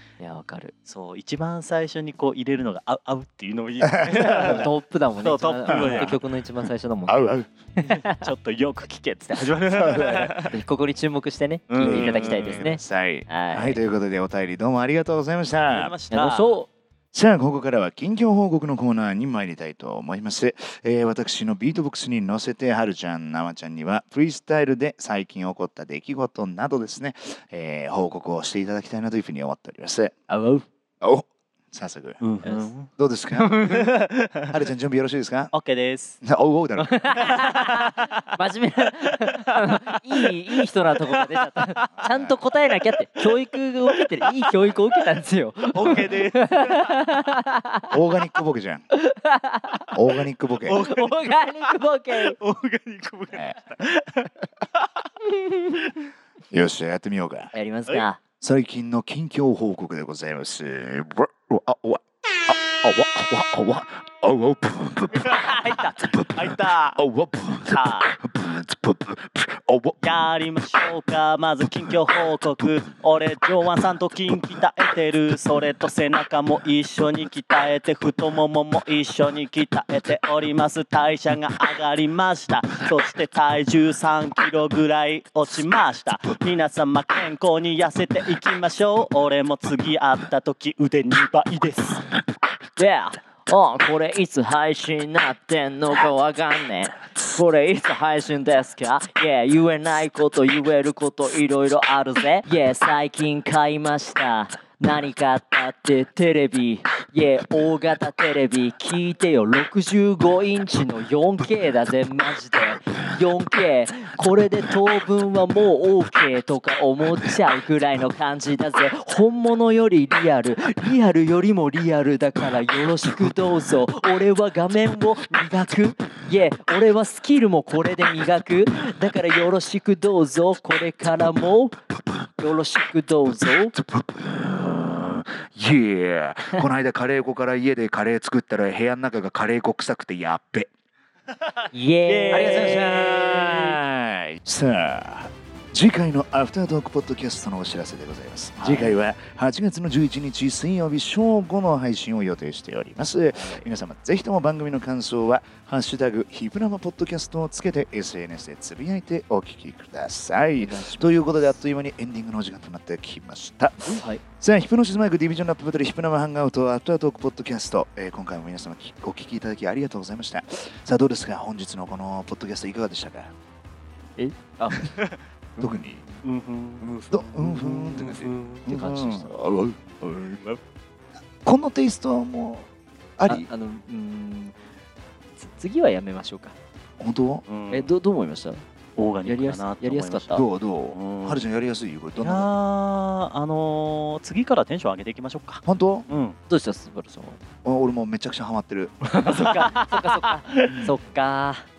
いやわかるそう一番最初にこう入れるのがああうっていうのもいいトップだもんねそうトップ一番曲の一番最初だもん合う合う。ちょっとよく聞けっつって始 まるここに注目してねうん聴いていただきたいですねはい。はいはい、ということでお便りどうもありがとうございましありたま。しやりたましょじゃあここからは近況報告のコーナーに参りたいと思います、えー私のビートボックスに乗せてはるちゃんなまちゃんにはフリースタイルで最近起こった出来事などですね、えー報告をしていただきたいなというふうに思っておりますうあうあうお早速ううんんうんどうですかはるちゃん準備よろしいですか OK です。なおうおうだろ真面目なあのいいいい人なとこが出ちゃったちゃんと答えなきゃって教育を受けてるいい教育を受けたんですよ OK です。オーガニックボケじ ゃんオーガニックボケオーガニックボケオーガニックボケええよっしゃやってみようかやりますか最近の近況報告でございますわわわああわあわあわあわぷぷぷ入った入ったあわぷぷさあぷぷぷあわやりましょうかまず近況報告俺上腕さんと筋鍛えてるそれと背中も一緒に鍛えて太ももも一緒に鍛えております代謝が上がりましたそして体重3キロぐらい落ちました皆様健康に痩せていきましょう俺も次会った時腕2倍です Yeah おこれいつ配信になってんのかわかんねえこれいつ配信ですか Yeah 言えないこと言えることいろいろあるぜ Yeah 最近買いました何買ったってテレビ Yeah 大型テレビ聞いてよ65インチの 4K だぜマジで 4K これで当分はもう OK とか思っちゃうぐらいの感じだぜ本物よりリアルリアルよりもリアルだからよろしくどうぞ俺は画面を磨くいえ俺はスキルもこれで磨くだからよろしくどうぞこれからもよろしくどうぞイエーこの間カレー粉から家でカレー作ったら部屋の中がカレー粉臭くてやっべイエーイありがとうございましたさあ次回のアフタートークポッドキャストのお知らせでございます、次回は8月の11日水曜日正午の配信を予定しております皆様ぜひとも番組の感想は「ハッシュタグヒプラマポッドキャスト」をつけて SNS でつぶやいてお聞きくださいということであっという間にエンディングのお時間となってきましたはいさあ、ヒプノシスマイクディビジョンラップバトルヒプナマハングアウトアフタートークポッドキャスト、えー今回も皆様きお聞きいただきありがとうございました。さあ、どうですか本日のこのポッドキャストいかがでしたかえあ特に、うんふんどうんふんって感じて感じでしたうんあうわうわこのテイストもありあのうーんつ次はやめましょうか本当うんえどどう思いましたオーガニやッりクやだすなってやり思いやますしたかったどうどううんはるちゃんやりやすいこれどいんやーなのあのー、次からテンション上げていきましょうか。本当うん。どうしたスバルさんはあ俺もうめちゃくちゃハマってる。そっかそっかそっか